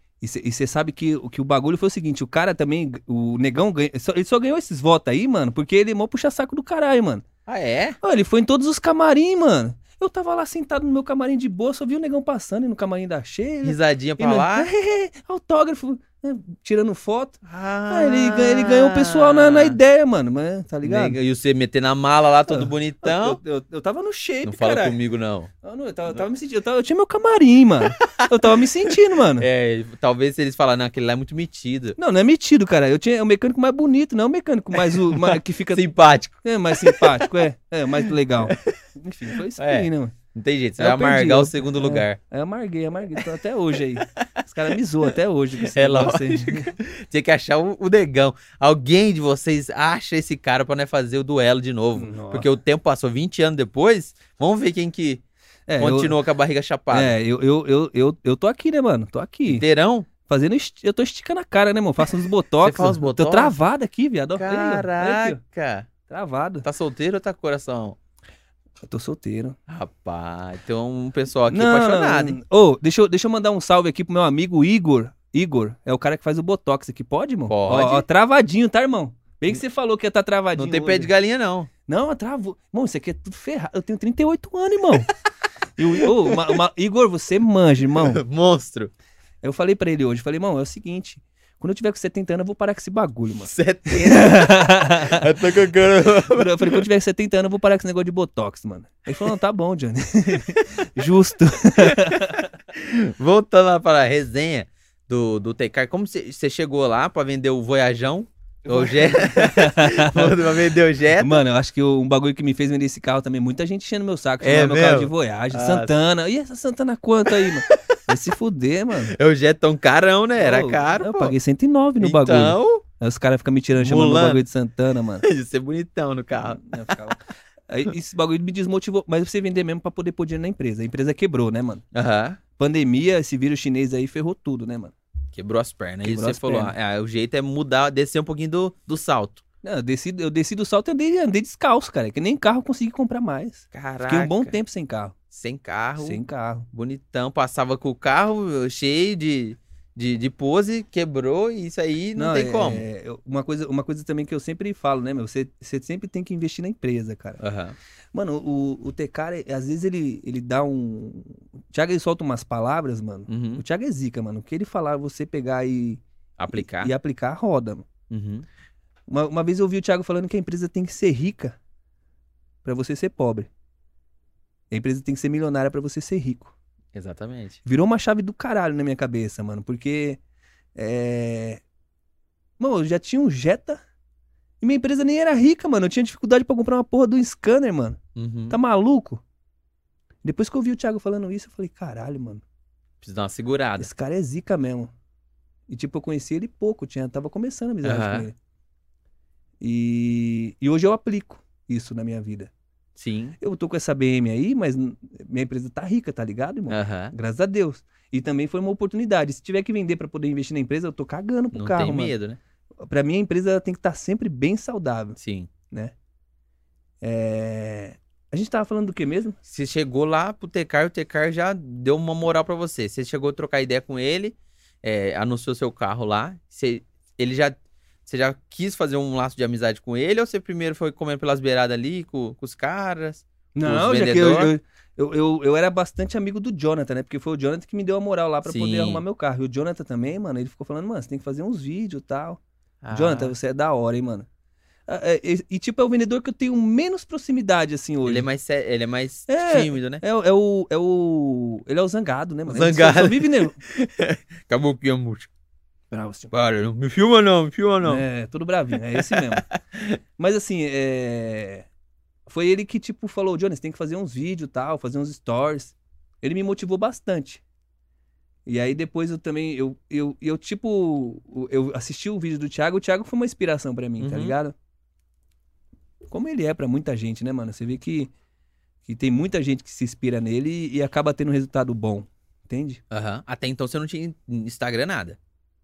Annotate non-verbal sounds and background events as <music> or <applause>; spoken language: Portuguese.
e você sabe que, o- que o bagulho foi o seguinte, o cara também, o negão, ganha- só- ele só ganhou esses votos aí, mano, porque ele é mó puxa-saco do caralho, mano. Ah, é? Ó, ele foi em todos os camarim, mano. Eu tava lá sentado no meu camarim de boa, só vi o negão passando e no camarim da Sheila. Risadinha e é? pra no- lá. <laughs> Autógrafo, né, tirando foto. Ah, Ah, ele, ganha- ele ganhou o pessoal na, na ideia, mano, mas, tá ligado? Nega, E você meter na mala lá, todo Ah, bonitão. Eu, eu- eu tava no shape, Não fala caralho. comigo, não. Eu, não- eu tava, eu tava me sentindo, eu, tava- eu tinha meu camarim, mano. eu tava me sentindo, mano. <laughs> É, talvez se eles falarem, não, aquele lá é muito metido. Não, não é metido, cara. Eu tinha é o mecânico mais bonito, não é o mecânico mais o mais- que fica Simpático. é, mais simpático, é, é mais legal. Enfim, foi isso É. aí, né? mano? Não tem jeito, você Eu vai amargar perdi, o eu- segundo é. lugar. Aí eu amarguei, amarguei. Tô até hoje aí. Os caras me zoam até hoje. com esse É negócio aí. <laughs> Tinha que achar o, o negão. Alguém de vocês acha esse cara pra nós fazer o duelo de novo. Nossa. Porque o tempo passou 20 anos depois. Vamos ver quem que É, eu- continuou com a barriga chapada. É, eu, eu, eu, eu, eu tô aqui, né, mano? Tô aqui. Inteirão? Fazendo. esti- Eu tô esticando a cara, né, mano? Faço uns botox. Você faz ó. botox? Tô travado aqui, viado. ó. Olha aí, ó. Olha aqui, ó. Caraca. Travado. Tá solteiro ou tá com coração? Eu tô solteiro. Rapaz, então um pessoal aqui apaixonado, hein? Ô, deixa, eu, deixa eu mandar um salve aqui pro meu amigo Igor. Igor é o cara que faz o Botox aqui. Pode, irmão? Pode. Ó, ó, travadinho, tá, irmão? Bem que você falou que ia tá travadinho. Não tem hoje. pé de galinha, não. Não, travou. Irmão, isso aqui é tudo ferrado. Eu tenho 38 anos, irmão. E o- ô, ma- ma- Igor, você manja, irmão. <laughs> Monstro. Eu falei pra ele hoje, falei, irmão, é o seguinte. Quando eu tiver com 70 anos, eu vou parar com esse bagulho, mano. <laughs> 70. Eu tô com cara- Eu falei, quando eu tiver 70 anos, eu vou parar com esse negócio de Botox, mano. Ele falou, não, tá bom, Johnny. <laughs> Justo. <laughs> Voltando lá para a resenha do, do Tecar, como você chegou lá para vender o Voyajão? Ou <laughs> Jetta? pra vender o Jetta? Mano, eu acho que o- um bagulho que me fez vender esse carro também, muita gente enchendo meu saco, É chamando meu carro mesmo? de voyagem, Ah. Santana. E essa Santana quanto aí, mano? Vai se fuder, mano. É o Jetta tão carão, né? Era Ô, caro, Eu pô. paguei 109 no bagulho. Então, <laughs> Aí os caras ficam me tirando, chamando o Mulan. bagulho de Santana, mano. isso é bonitão no carro. Eu ficava- Aí esse bagulho me desmotivou, mas eu precisei vender mesmo pra poder pôr dinheiro na empresa. A empresa quebrou, né, mano? Aham. Pandemia, esse vírus chinês aí ferrou tudo, né, mano? Quebrou as pernas. Quebrou e você as falou, pernas. ah, é, o jeito é mudar, descer um pouquinho do, do salto. Não, eu desci, eu desci do salto e andei, andei descalço, cara, que nem carro eu consegui comprar mais. Caraca. Fiquei um bom tempo sem carro. Sem carro, Sem carro. bonitão. Passava com o carro cheio de, de, de pose, quebrou e isso aí não, tem é- como. é, eu- uma, coisa, uma coisa também que eu sempre falo, né, meu? Você, você sempre tem que investir na empresa, cara. Aham. Mano, o, o Tecara, às vezes ele, ele dá um. O Thiago ele solta umas palavras, mano. Uhum. O Thiago é zica, mano. O que ele falar, você pegar e. Aplicar. E, aplicar roda, mano. Uhum. Uma, uma vez eu ouvi o Thiago falando que a empresa tem que ser rica pra você ser pobre. A empresa tem que ser milionária pra você ser rico. Exatamente. Virou uma chave do caralho na minha cabeça, mano, porque. É. Mano, eu já tinha um Jetta e minha empresa nem era rica, mano. Eu tinha dificuldade pra comprar uma porra do scanner, mano. Uhum. Tá maluco? Depois que eu vi o Thiago falando isso, eu falei, caralho, mano, Preciso dar uma segurada. esse cara é zica mesmo. E tipo, eu conheci ele pouco, tinha, tava começando a amizade Aham. com ele. E, e hoje eu aplico isso na minha vida. Sim. Eu tô com essa BM aí, mas n- minha empresa tá rica, tá ligado, irmão? Aham. Graças a Deus. E também foi uma oportunidade. Se tiver que vender pra poder investir na empresa, eu tô cagando pro Não carro, tem mano. medo, né? Pra mim, a empresa ela tem que estar sempre bem saudável. Sim. É... A gente tava falando do que mesmo? Você chegou lá pro Tecar, o Tecar já deu uma moral pra você. Você chegou a trocar ideia com ele, é, anunciou seu carro lá. Você ele já. Você já quis fazer um laço de amizade com ele ou você primeiro foi comendo pelas beiradas ali com, com os caras? Não, Os já que eu, vendedor? eu, eu, eu- eu era bastante amigo do Jonathan, né? Porque foi o Jonathan que me deu a moral lá pra Sim. poder arrumar meu carro. E o Jonathan também, mano, ele ficou falando, mano, você tem que fazer uns vídeos e tal. Ah, Jonathan, você é da hora, hein, mano. Ah, é, E, e, tipo, é o vendedor que eu tenho menos proximidade, assim, hoje. ele é mais, sé- ele é mais É. tímido, né? É, o- é o, é o. Ele é o zangado, né, mano? Ele Zangado. Só, só vive <laughs> nego. Caboclo muito. Bravo, <laughs> senhor. Para, não me filma não, me filma não. É, tudo bravinho, é esse <laughs> mesmo. Mas assim, é. Foi ele que, tipo, falou, Johnny, você tem que fazer uns vídeos e tal, fazer uns stories. Ele me motivou bastante. E aí depois eu também, eu, eu, eu tipo, eu assisti o vídeo do Thiago, o Thiago foi uma inspiração pra mim, tá Uhum. ligado? Como ele é pra muita gente, né, mano? Você vê que, que tem muita gente que se inspira nele e acaba tendo um resultado bom, entende? Aham. Até então você não tinha Instagram nada.